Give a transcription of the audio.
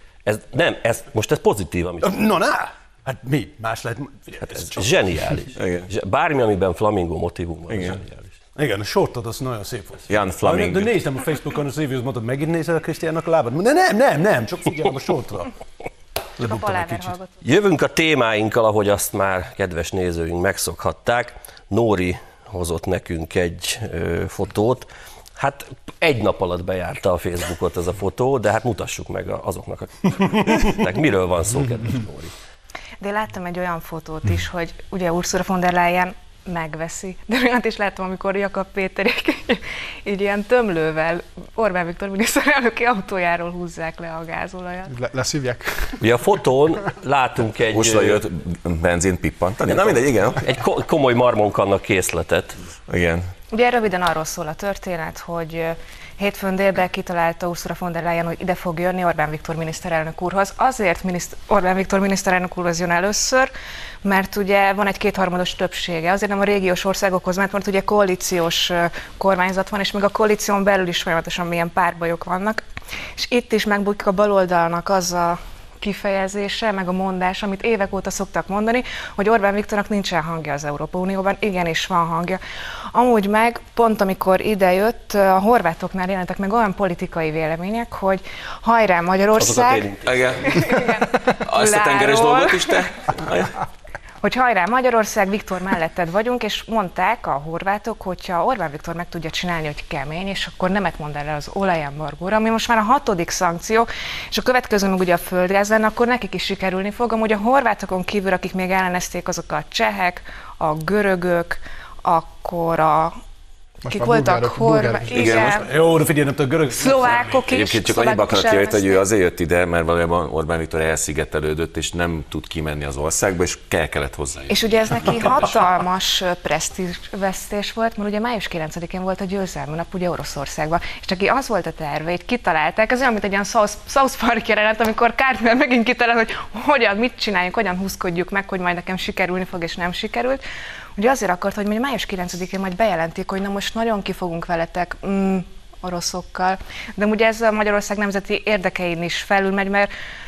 Ez, nem, ez, most ez pozitív, amit No, na! Hát mi? Más lehet? Figyelj, hát ez ez csak... zseniális. Igen. Bármi, amiben flamingó motivum van, Igen. zseniális. Igen, a sortod az nagyon szép volt. Jan Flaming. De néztem a Facebookon az reviews, mondtad, megint nézel a Krisztiánnak a lábad? De nem, nem, nem, csak figyelem a sortra. Csak a Lebuktam egy kicsit. Jövünk a témáinkkal, ahogy azt már kedves nézőink megszokhatták. Nóri hozott nekünk egy ö, fotót. Hát egy nap alatt bejárta a Facebookot ez a fotó, de hát mutassuk meg azoknak, akiknek miről van szó, kedves Nóri. De én láttam egy olyan fotót is, hogy ugye Ursula von der Leyen megveszi. De olyat is láttam, amikor Jakab Péterék így ilyen tömlővel Orbán Viktor miniszterelnöki autójáról húzzák le a gázolajat. Le- leszívják. Ugye a fotón látunk egy, Most jött benzint pippantani? Na mindegy, igen. egy ko- komoly marmonkannak készletet. Igen. Ugye röviden arról szól a történet, hogy hétfőn délben kitalálta Ursula von der Leyen, hogy ide fog jönni Orbán Viktor miniszterelnök úrhoz. Azért miniszt- Orbán Viktor miniszterelnök úrhoz jön először, mert ugye van egy kétharmados többsége. Azért nem a régiós országokhoz ment, mert ugye koalíciós kormányzat van, és még a koalíción belül is folyamatosan milyen párbajok vannak. És itt is megbukik a baloldalnak az a kifejezése, meg a mondás, amit évek óta szoktak mondani, hogy Orbán Viktornak nincsen hangja az Európa Unióban, igenis van hangja. Amúgy meg, pont amikor idejött, a horvátoknál jelentek meg olyan politikai vélemények, hogy hajrá Magyarország, élünk. Igen. Azt a tengeres dolgot is te? Hogy hajrá Magyarország, Viktor melletted vagyunk, és mondták a horvátok, hogyha Orbán Viktor meg tudja csinálni, hogy kemény, és akkor nemet mond el az olajembargóra, ami most már a hatodik szankció, és a következő meg ugye a földgáz lenne, akkor nekik is sikerülni fog. Amúgy a horvátokon kívül, akik még ellenezték, azok a csehek, a görögök, akkor a Most kik voltak bulgárok- horvát. Igen, igen, most Jó, de figyelj, tudom, görög... szlovákok is. Egyébként csak annyiba akarok kijöjt, hogy ő azért jött ide, mert valójában Orbán Viktor elszigetelődött, és nem tud kimenni az országba, és kell kellett hozzá. És ugye ez neki hatalmas presztízsvesztés volt, mert ugye május 9-én volt a győzelmi nap ugye Oroszországban, és neki az volt a terve, itt kitalálták, ez olyan, mint egy ilyen South, South Park jelenet, amikor Cartman megint kitalál, hogy hogyan, mit csináljunk, hogyan húzkodjuk meg, hogy majd nekem sikerülni fog, és nem sikerült. Ugye azért akart, hogy május 9-én majd bejelentik, hogy na most nagyon ki fogunk veletek, mm, oroszokkal. De ugye ez a Magyarország nemzeti érdekein is felülmegy, mert